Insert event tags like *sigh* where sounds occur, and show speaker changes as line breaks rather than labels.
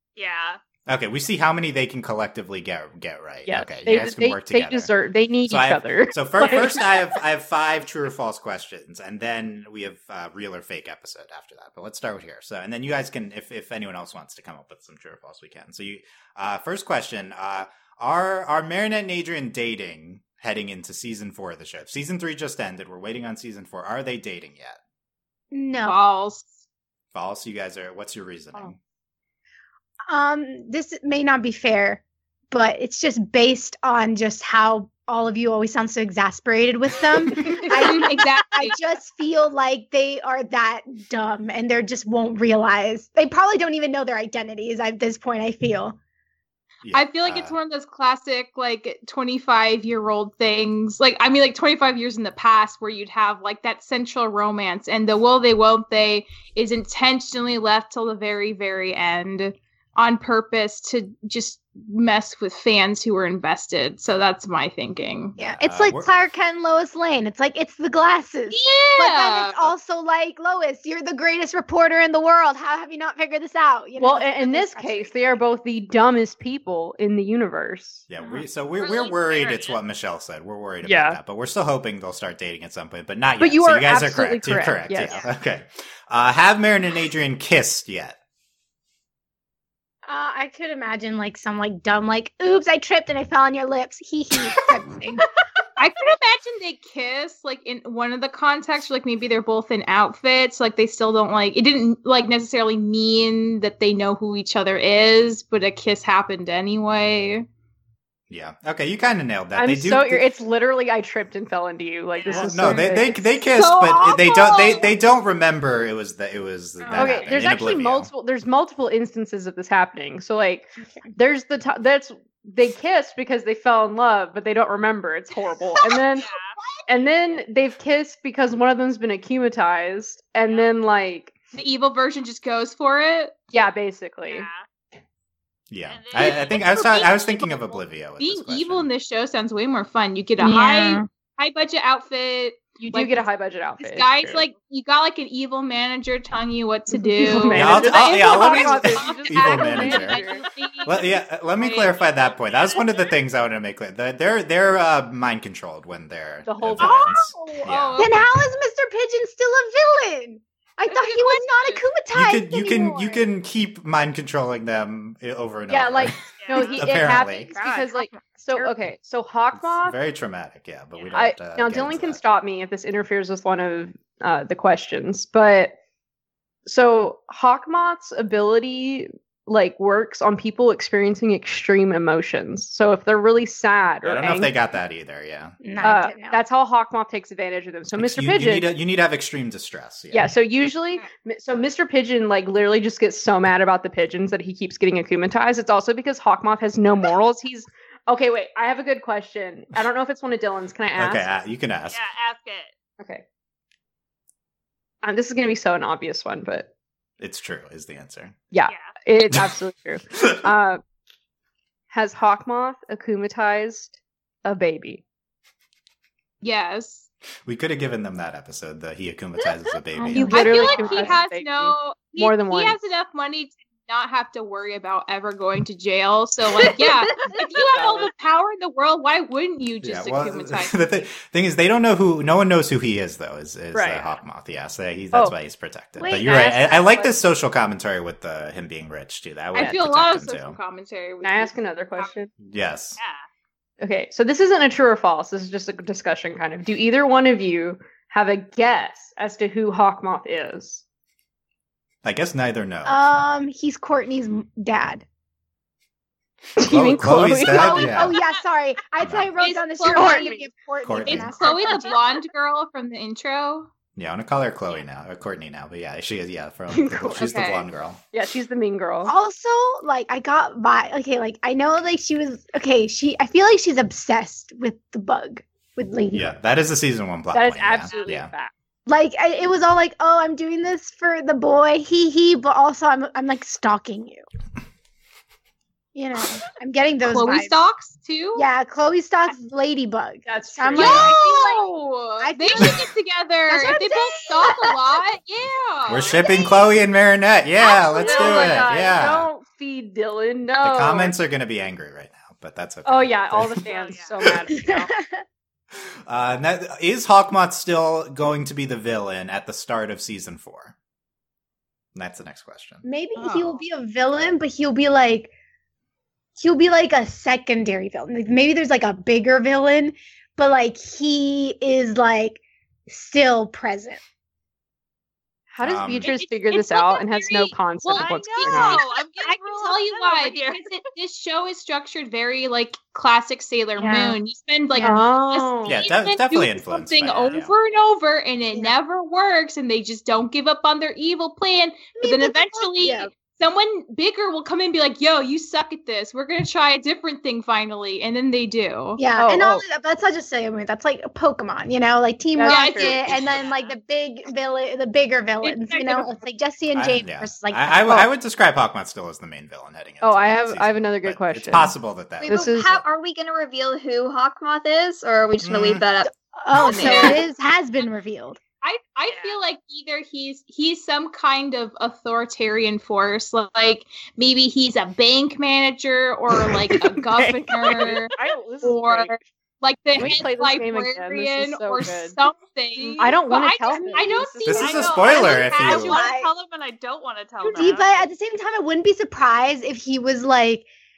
Yeah.
Okay, we see how many they can collectively get get right.
Yes,
okay,
they,
you guys can
they,
work
they
together.
deserve. They need
So
each
I-
other.
so first, first,
*laughs*
I have I have five true or false questions, and then we have uh, real or fake episode after that. But let's start with here. So, and then you guys can, if if anyone else wants to come up with some true or false, we can. So, you uh, first question: uh, Are are Marinette and Adrian dating heading into season four of the show? Season three just ended. We're waiting on season four. Are they dating yet?
*laughs*
no
False.
False. You guys are. What's your
Oh.
reasoning?
Um, this may not be fair, but it's just based on just how all of you always sound so exasperated with *laughs* them. I-
*laughs*
I
exactly.
just feel like they are that dumb and they just won't realize. They probably don't even know their identities at this point, I feel.
Yeah,
I feel like it's
uh,
one of those classic, like 25 year old things. Like, I mean, like 25 years in the past where you'd have like that central romance and the will they, won't they is intentionally left till the very, very end on purpose to just mess with fans who were invested. So that's my thinking.
Yeah.
Yeah,
It's
uh,
like
we're-
Clark Kent and Lois Lane. It's like it's the glasses. But then
Yeah.
it's also like Lois, you're the greatest reporter in the world. How have you not figured this out? You
well,
it's
in, in
really
this case,
frustrating.
they are both the dumbest people in the universe.
Yeah, we, so we're,
We're
we're
like
worried
married.
it's what Michelle said. We're worried about
Yeah.
that, but we're still hoping they'll start dating at some point, but not yet.
But you
so
are
you guys are
absolutely
correct. You're
correct,
correct.
yes.
Yeah. Okay. Uh, have Marin and Adrian kissed yet?
Uh, I could imagine like some like dumb like oops I tripped and I fell on your lips hee hee
*laughs*
type thing.
I could imagine they kiss like in one of the contexts, like maybe they're both in outfits, like they still don't like it didn't like necessarily mean that they know who each other is, but a kiss happened anyway.
Yeah. Okay. You kind of nailed that.
I'm
they do.
so. It's literally I tripped and fell into you. Like this
Well,
is
no,
so
they, they
ridiculous.
they kissed,
So
but they don't they
awful!
they don't remember it was that it was that
okay
happened
there's
in
actually
Oblivion.
multiple there's multiple instances of this happening so like there's the t- that's they kissed because they fell in love but they don't remember it's
*laughs*
horrible and then
Yeah.
and then they've kissed because one of them's been akumatized and then like
The evil version just goes for it.
yeah basically
Yeah.
Yeah,
And then-
I, I think I was
For being
I was thinking of
evil-
Oblivion. With
Being
this
evil
question.
in this show sounds way more fun. You get a high
Yeah.
high budget outfit.
you do
Like,
get a high budget outfit
This
it's
guy's
true.
like you got like an evil manager telling you
*laughs*
what to
Evil
do.
Yeah, I'll-
manager.
I'll-
The
yeah,
"Oh,
evil
let me-
manager. You just
Evil
act like a
manager.
*laughs*
Let, yeah, uh, let me
Wait.
clarify that point. That was one of the things I wanted to make clear. They're they're, they're uh, mind controlled when they're
The whole
villains.
Oh,
Yeah.
Then how is Mr. Pigeon still a villain? I
That's
thought
a
he
good
was
*laughs* You can
not a kumatai.
you can you can keep mind controlling them i- over and
Yeah,
over.
like,
*laughs*
No, he, it
Apparently.
Oh
happens
God,
because like so.
terrible.
Okay, so
It's
Hawkmoth
very traumatic. Yeah, but we don't.
I,
have to
now
get into
Dylan can
that.
stop me if this interferes with one of uh, the questions, but so Hawkmoth's ability like works on people experiencing extreme emotions. So if they're really sad or
I don't know if they
angry,
got that either. Yeah.
No, I
uh,
didn't know.
that's how Hawkmoth takes advantage of them. So
Ex-
Mr.
you,
Pigeon,
You need, to, you need to have extreme distress. Yeah.
yeah. So usually, mi- so Mr. Pigeon like literally just gets so mad about the pigeons that he keeps getting akumatized. It's also because Hawkmoth has no morals. He's okay. Wait, I have a good question. I don't know if it's one of Dylan's. Can I ask?
Okay, uh, you can
Yeah,
ask.
ask it.
Okay. Um, this is going to be so an obvious one, but
It's true. Is the answer.
Yeah. it's
*laughs*
absolutely true. Uh, has Hawkmoth akumatized a baby?
Yes.
we could have given them that episode. The he akumatizes a baby.
You
and-
I feel
literally
like
can
he
have
has
safety.
no he-
More than one.
He has enough money to not have to worry about ever going to jail. So like, yeah, if you
*laughs*
have all the power in the world, why wouldn't you
yeah,
just
well, *laughs*
accumulate?
the thi- thing is, they don't know who. No one knows who he is, though. Is is
Right.
uh, Hawkmoth? Yeah, so he, that's
Oh.
why he's protected.
Wait,
but you're right.
ask
I, I like
what-
this social commentary with the him being rich too. That would
I feel a
protect
lot of
him,
social
too.
commentary.
Can I ask another question?
Yes.
Okay, so this isn't a true or false. This is just a discussion, kind of. Do either one of you have a guess as to who Hawkmoth is?
I guess neither know.
Oh.
Um, he's Courtney's m- dad.
Chloe- Chloe's dad?
Chloe,
Yeah.
Oh yeah, sorry. I thought I wrote
It's
down the
Chloe.
show. I'm gonna give Courtney.
Courtney.
an
Is
It's
asshole.
Chloe the blonde girl from the intro?
yeah, I'm gonna call her Chloe now or Courtney now. But yeah, she is. Yeah,
*laughs*
from she's the
Okay.
blonde girl.
Yeah, she's the mean girl.
Oh,
Also, like I got by. Okay, like I know, like she was okay. She, I feel like she's obsessed with the bug, with Lady.
Yeah, that is the season one plot.
that is
point, yeah.
absolutely
Yeah.
a fact.
Like I, it was all like, oh, I'm doing this for the boy, he he. But also, I'm I'm like stalking you. You know, I'm getting those
Chloe
vibes.
Stocks too.
Yeah, Chloe stalks
*laughs*
Ladybug.
That's true.
I'm
Yo,
like,
I
I
feel like,
feel
they should get together.
That's what
If
I'm
they both stalk a lot, yeah.
We're shipping Chloe and Marinette. Yeah, let's do
oh my
it.
God,
Yeah.
Don't feed Dylan. No.
The comments are going to be angry right now, but that's okay.
Oh yeah, all
*laughs*
the fans
yeah.
so mad. Right now.
uh, now, is Hawkmoth still going to be the villain at the start of season four? And that's the next question.
*laughs* Maybe
Oh.
he'll be a villain, but he'll be like he'll be like a secondary villain. Like maybe there's like a bigger villain, but like he is like still present.
How does
Um,
Beatrice
It-
figure
it's
this
like
out
a
and has no
very-
concept
well,
of
I
what's going
know.
on?
I'm
I
getting
can
real
tell you
upset
why,
over here, Because it, this show is structured very like classic Sailor
Yeah.
Moon. You spend like
oh,
Yeah,
season
de- definitely
doing
influenced
something
by that,
over
yeah.
and over, and it
Yeah.
never works, and they just don't give up on their evil plan. But
mean,
then
that's what-
eventually,
yeah.
someone bigger will come in and be like, "Yo, you suck at this. We're gonna try a different thing finally," and then they do.
Yeah,
Oh,
and all
oh.
of that, but that's not just Sailor Moon. That's like a Pokemon, you know, like Team
Yeah,
Rocket,
true.
and then like the big villain, the bigger villains, you know, it's like Jesse and
I-
James
yeah.
versus like.
I, I, would- I would describe Hawkmoth still as the main villain heading into
Oh, I have
season,
I have another
but
good question.
It's possible that that
Wait,
is
This
but
is-
how, are we going to reveal who Hawkmoth is, or are we just going to
Mm.
leave that up?
oh, so it is has
*laughs*
been revealed.
I I
Yeah.
feel like either he's he's some kind of authoritarian force, like maybe he's a bank manager
*laughs*
or like a governor,
I, this is
or-
great.
like the
Can we play
head
this game again? This is
librarian
so
or
good.
something.
I don't
But
wanna
I
tell
just-
him.
I don't
This
see.
is-
This
I
is a
know, I
spoiler
don't
if
have-
you-
I do want
Right.
to tell them, and I don't want to tell
Oh,
them.
But at the same time, I wouldn't be surprised if he was like